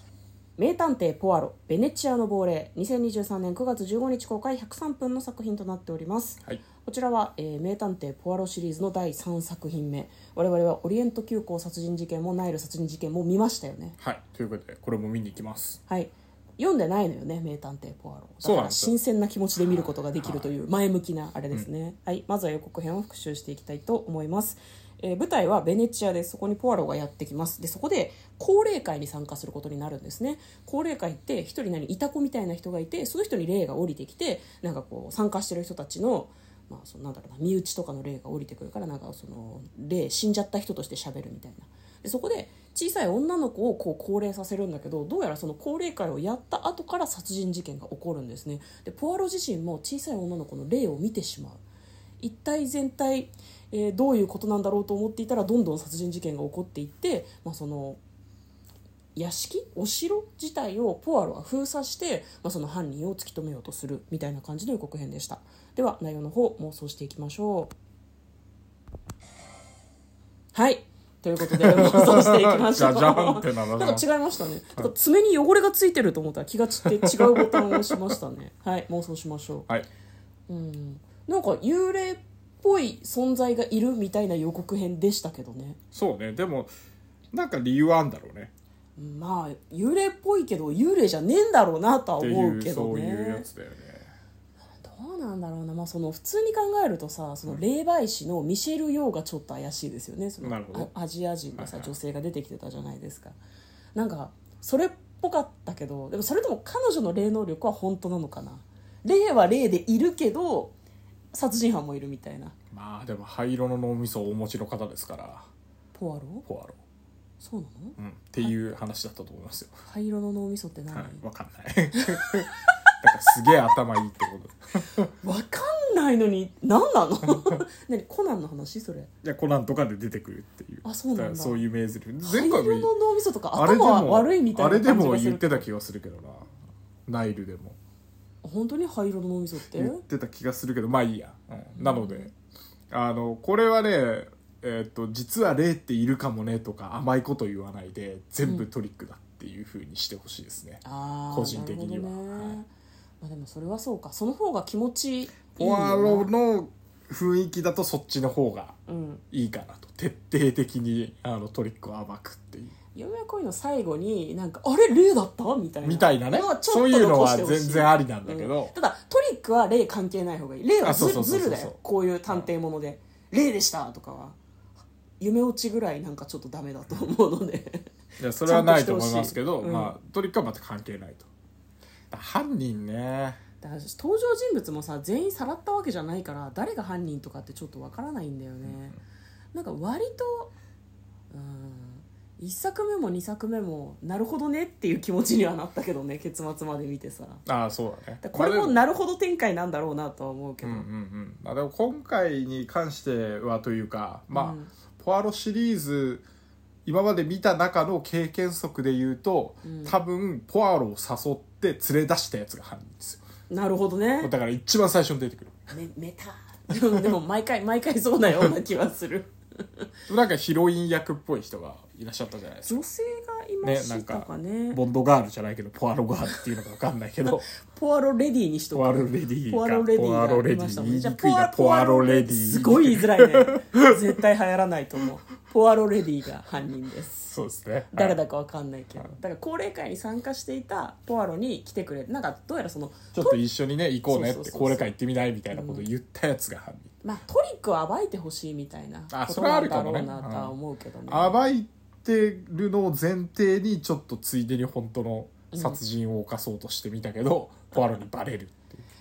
名探偵ポアロ、ベネチアの亡霊、2023年9月15日公開103分の作品となっております。はいこちらは、えー名探偵ポアロシリーズの第3作品目我々はオリエント急行殺人事件もナイル殺人事件も見ましたよねはいということでこれも見に行きますはい読んでないのよね名探偵ポアロそだかうなんらですよ新鮮な気持ちで見ることができるという前向きなあれですね、はいまずは予告編を復習していきたいと思います、えー舞台はベネチアでそこにポアロがやってきますでそこで高齢会に参加することになるんですね高齢会って一人何いた子みたいな人がいてその人に霊が降りてきてなんかこう参加してる人たちのまあ、そのなんだろうな身内とかの霊が降りてくるからなんかその霊死んじゃった人として喋るみたいなでそこで小さい女の子をこう高齢させるんだけどどうやらその高齢会をやった後から殺人事件が起こるんですねでポアロ自身も小さい女の子の霊を見てしまう一体全体、えーどういうことなんだろうと思っていたらどんどん殺人事件が起こっていって、まあ、その屋敷お城自体をポアロは封鎖して、まあ、その犯人を突き止めようとするみたいな感じの予告編でしたでは内容の方妄想していきましょうはいという ことで妄想していきましょうじゃじゃんってななるんか違いましたねなんか爪に汚れがついてると思ったら気が散って違うボタンを押しましたねはい妄想しましょうはいうん、なんか幽霊っぽい存在がいるみたいな予告編でしたけどねそうねでもなんか理由あんだろうねまあ幽霊っぽいけど幽霊じゃねえんだろうなとはってい思ううけそどういうやねつだよねどうなんだろうな、まあ、その普通に考えるとさその霊媒師のミシェル・ヨーがちょっと怪しいですよねそのなるほどあアジア人のさはいはい女性が出てきてたじゃないですかなんかそれっぽかったけどでもそれとも彼女の霊能力は本当なのかな霊は霊でいるけど殺人犯もいるみたいなまあでも灰色の脳みそをお持ちの方ですからポアロポアロ、そうなのうん、っていう話だったと思いますよ灰色の脳みそって何、はいわかんない だからすげえ頭いいってことわかんないのに何なの 何コナンの話それいやコナンとかで出てくるっていうあそうなんだからそういう名ゼリフ灰前色回もいいの脳みそとかあれで頭はも悪いみたいあなれで感じもがす言っるてた気がするけどなナイルでも本当に灰色の脳みそって言ってた気がするけどまあいいや、うんなのであのこれはねえっと実は霊っているかもねとか甘いこと言わないで全部トリックだっていうふうにしてほしいですね、あー個人的にはなるほどねはいまあ、でもそれはそうかその方が気持ちいいよなポアロの雰囲気だとそっちの方がうんいいかなと徹底的にあのトリックを暴くっていう嫁はこういうの最後になんかあれ霊だったみたいなみたいなねのはちょっとそういうのは残してほし全然ありなんだけどうん、ただトリックは霊関係ない方がいい霊はあそうずそうそうそずうるだよこういう探偵もので霊でしたとかは夢落ちぐらいなんかちょっとダメだと思うのでいやそれはないと思いますけちど、ゃんとしてほしいうんまあトリックはまた関係ないとだから犯人ねだから登場人物もさ全員さらったわけじゃないから誰が犯人とかってちょっとわからないんだよね、なんか割とうん1作目も2作目もなるほどねっていう気持ちにはなったけど ね結末まで見てさああそうだねだからこれもまあなるほど展開なんだろうなとは思うけでど、もうんうんうんまあでも今回に関してはというかまあ、うんポアロシリーズ今まで見た中の経験則で言うと、うん多分ポアロを誘って連れ出したやつが犯人です なるほどねよだから一番最初に出てくるめめた でも毎回毎回そうなような気はするなんかヒロイン役っぽい人がいらっしゃったじゃないですか女性がいましたかねボンドガールじゃないけどポアロガールっていうのか分かんない けどポアロレディにしとポアくロレディーかポアロレディポアロレディがいましたーもん言ねいじゃあにくいなポアロレディーすごい言いづらいね絶対流行らないと 思うポアロレディが犯人ですそうですね誰はいだかわかんないけどだから高齢会に参加していたポアロに来てくれなんかどうやらそのちょっと一緒にね行こうねっそうそうてそうそう高齢会行ってみないみたいなこと言ったやつが犯人まあトリックを暴いてほしいみたいなあこそとれなはあんるだかろもうねなとは思うけどね暴いてるのを前提にちょっとついでに本当の殺人を犯そうとしてみたけど、ポアロにバレるっていう